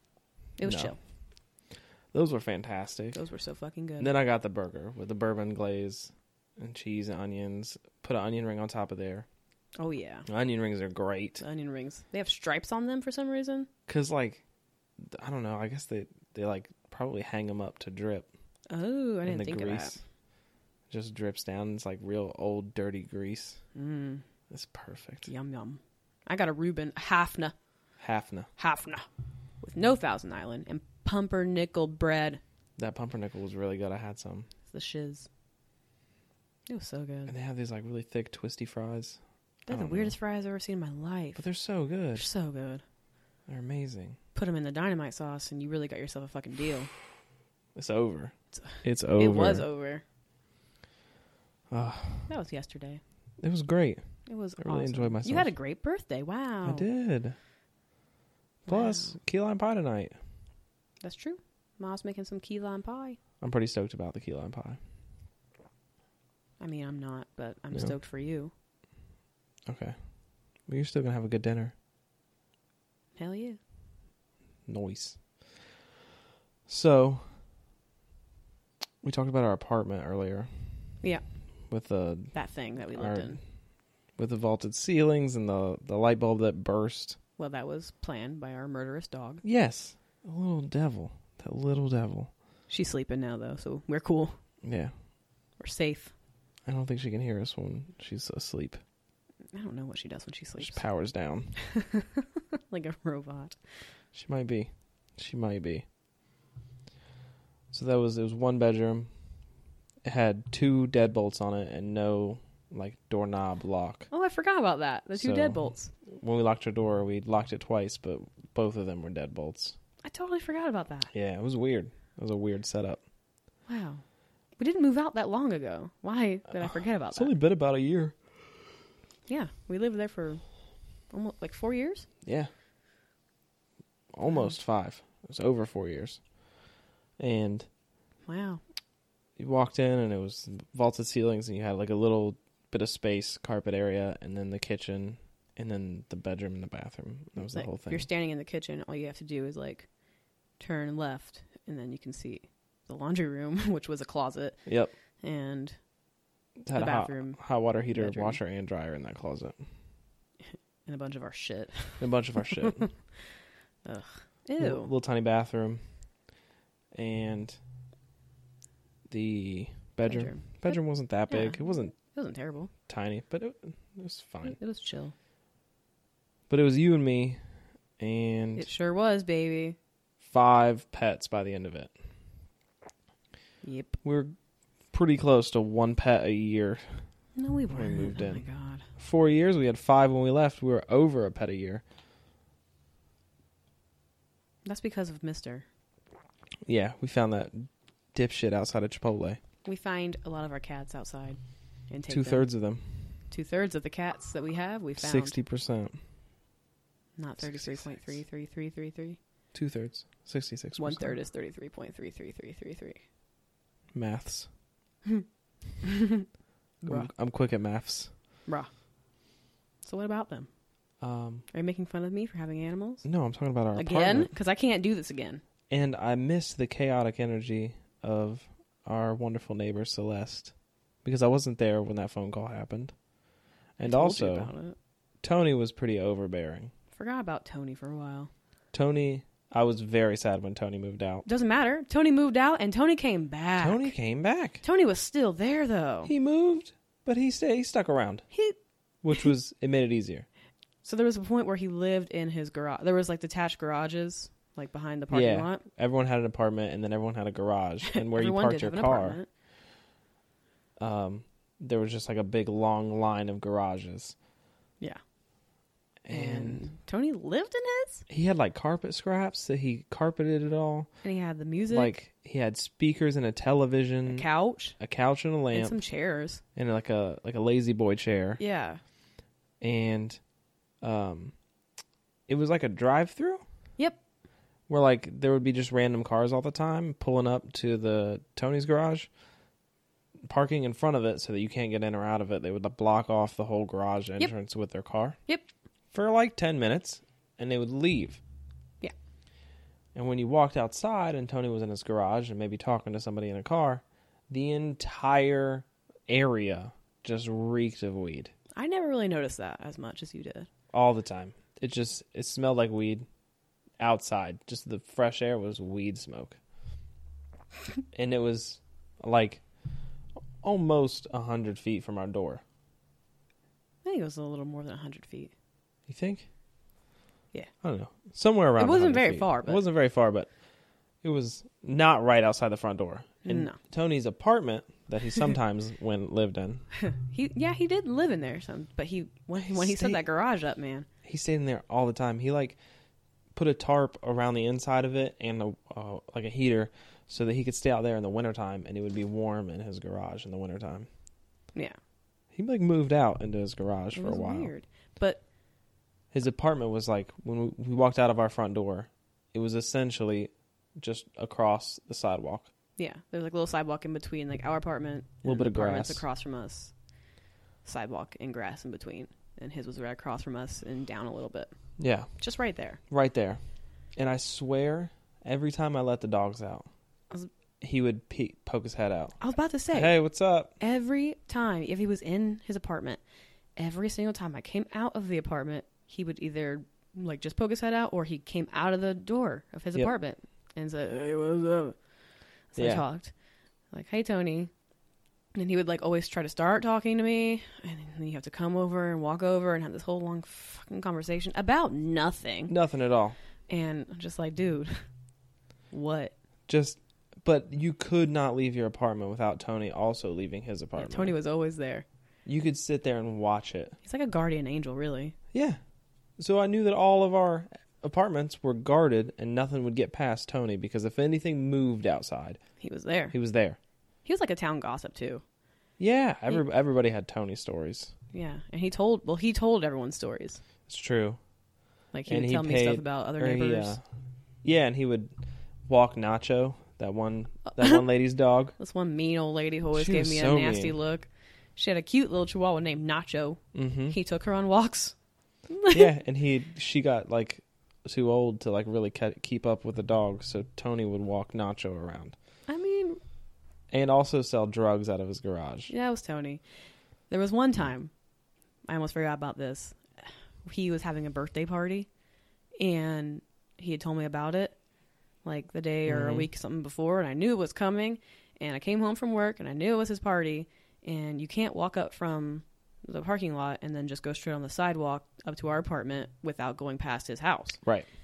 it was No. chill. Those were fantastic. Those were so fucking good. And then I got the burger with the bourbon glaze and cheese and onions. Put an onion ring on top of there. oh yeah. Onion rings are great The onion rings. They have stripes on them for some reason. because like I don't know. I guess they they like probably hang them up to drip. Oh, I and didn't the think grease just drips down. It's like real old dirty grease. of that. Mm, It's perfect. yum yum. I got a Reuben Hafna Hafna. Hafna with no Thousand Island and pumpernickel bread. That pumpernickel was really good. I had some. It's the shiz. It was so And good. they have these like really thick twisty fries, They're I the don't know. weirdest fries I've ever seen in my life. but they're so They're good. so good. They're amazing. Put them in the dynamite sauce, and you really got yourself a fucking deal. It's over. It's- It's over. It was over. Ugh. That was yesterday. It was great. It was. I really awesome. enjoyed myself. You had a great birthday. Wow. I did. Plus, key lime pie tonight. That's true. Mom's making some key lime pie. I'm pretty stoked about the key lime pie. I mean, I'm not, but I'm No. stoked for you. Okay. But you're still gonna have a good dinner. Hell yeah. Noise. So we talked about our apartment earlier. Yeah. With the That thing that we our- lived in. with the vaulted ceilings and the the light bulb that burst. Well, that was planned by our murderous dog. Yes. The little devil. That little devil. She's sleeping now, though, so we're cool. Yeah. We're safe. I don't think she can hear us when she's asleep. I don't know what she does when she She sleeps. powers down. like a robot. She might be. She might be. So that was it was one bedroom. It had two deadbolts on it and no like doorknob lock. Oh, I forgot about that. The two So- deadbolts. When we locked our door, we locked it twice, but both of them were deadbolts. I totally forgot about that. Yeah, it was weird. It was a weird setup. Wow. We didn't move out that long ago. Why did I forget about Uh, It's that? only been about a year. Yeah, we lived there for almost like four years. Yeah. Almost five. It was over four years. And Wow. you walked in and it was vaulted ceilings and you had like a little bit of space carpet area and then the kitchen and then the bedroom and the bathroom that was Like, the whole If thing you're standing in the kitchen, all you have to do is like turn left, and then you can see the laundry room, which was a closet, yep and It had the a hot, bathroom. hot water heater bedroom. washer and dryer in that closet and a bunch of our shit. and a bunch of our shit Ew. little, little tiny bathroom and the bedroom bedroom, wasn't that Yeah. Mm. big it wasn't It wasn't terrible. tiny but it, it was fine It, it was chill. but it was you and me and It sure was, baby. five pets by the end of it Yep. We're pretty close to one pet a year. No, we We weren't. moved oh in. my god. Four years, we had five when we left. We were over a pet a year. That's because of Mister. Yeah, we found that dipshit outside of Chipotle. We find a lot of our cats outside. And take Two thirds of them, Two thirds of the cats that we have, we found. sixty percent. Not thirty-three point three three three three three. Two thirds, sixty six. One third is thirty-three point three three three three three. maths. Bruh. I'm, I'm quick at maths. Bruh. So what about them? Um, Are you making fun of me for having animals no, I'm talking about our again? apartment. Because I can't do this again. And I missed the chaotic energy of our wonderful neighbor Celeste because I wasn't there when that phone call happened. I And told you also, about it. Tony was pretty overbearing. forgot about Tony for a while. Tony, I was very sad when Tony moved out. Doesn't matter. Tony moved out, and Tony came back. Oh. Tony came back. Tony was still there though. He moved, but he stayed. He stuck around, He which was it made it easier. So there was a point where he lived in his garage. There was like detached garages, like behind the parking Yeah. lot. Everyone had an apartment, and then everyone had a garage, and where you Everyone parked did your have an car, apartment. um, there was just like a big long line of garages, Yeah, Mm. and Tony lived in his, he had like carpet scraps that he carpeted it all. and he had the music, Like he had speakers and a a television, couch, a couch and a and lamp, some chairs. and like a like a lazy boy chair, Yeah, and um, it was like a drive-through. Yep. Where like there would be just random cars all the time pulling up to the Tony's garage, parking in front of it so that you can't get in or out of it. They would like, block off the whole garage entrance with their car. Yep. For like ten minutes, and they would leave. Yeah. And when you walked outside and Tony was in his garage and maybe talking to somebody in a car, the entire area just reeked of weed I never really noticed that as much as you did. all the time. It just it smelled like weed outside. Just the fresh air was weed smoke, and it was like almost a hundred feet from our door. I think it was a little more than hundred feet. You think? Yeah. I don't know. Somewhere around. It wasn't 100 very feet. far, It but- wasn't very far, but it was not right outside the front door. And No. Tony's apartment that he sometimes when lived in, He, yeah, he did live in there some, but he when when he set Stay- that garage up, man, he stayed in there all the time. He like put a tarp around the inside of it and a uh, like a heater so that he could stay out there in the wintertime and it would be warm in his garage in the wintertime. yeah, He like moved out into his garage it for a was while. weird. But His apartment was like when we, we walked out of our front door, it was essentially just across the sidewalk. yeah, there's like a little sidewalk in between, like our apartment, A little and bit of apartments grass. across from us, sidewalk and grass in between, and his was right across from us and down a little bit, Yeah, just right there. right there. And I swear, every time I let the dogs out, I was- he would pe- poke his head out. I was about to say Hey, what's up? every time if he was in his apartment, every single time I came out of the apartment, he would either like just poke his head out or he came out of the door of his Yep. apartment and said, "Hey, what's up?" So Yeah. I talked, like, "Hey, Tony," and he would like always try to start talking to me, and then you have to come over and walk over and have this whole long fucking conversation about nothing, Nothing at all. and I'm just like, dude, what? just but you could not leave your apartment without Tony also leaving his Yeah, apartment. Tony was always there. you could sit there and watch it. He's like a guardian angel, really. Yeah. So I knew that all of our apartments were guarded and nothing would get past Tony because if anything moved outside, He was there. he was there. He was like a town gossip too. Yeah, every, everybody had Tony stories. Yeah, and he told well, he told everyone stories. It's true. Like he And would he tell me stuff paid- about other Or he, neighbors. uh, yeah, and he would walk Nacho, that one that one lady's dog. This one mean old lady who always She gave was me so a nasty mean. look. She had a cute little chihuahua named Nacho. Mhm. He took her on walks. yeah, and he she got like too old to like really ca- keep up with the dog, so Tony would walk Nacho around I mean, and also sell drugs out of his garage. yeah, it was Tony. There was one time I almost forgot about this. He was having a birthday party, and he had told me about it, like the day or a Mhm. week something before, and I knew it was coming. And I came home from work, and I knew it was his party. And you can't walk up from the parking lot and then just go straight on the sidewalk up to our apartment without going past his house. Right.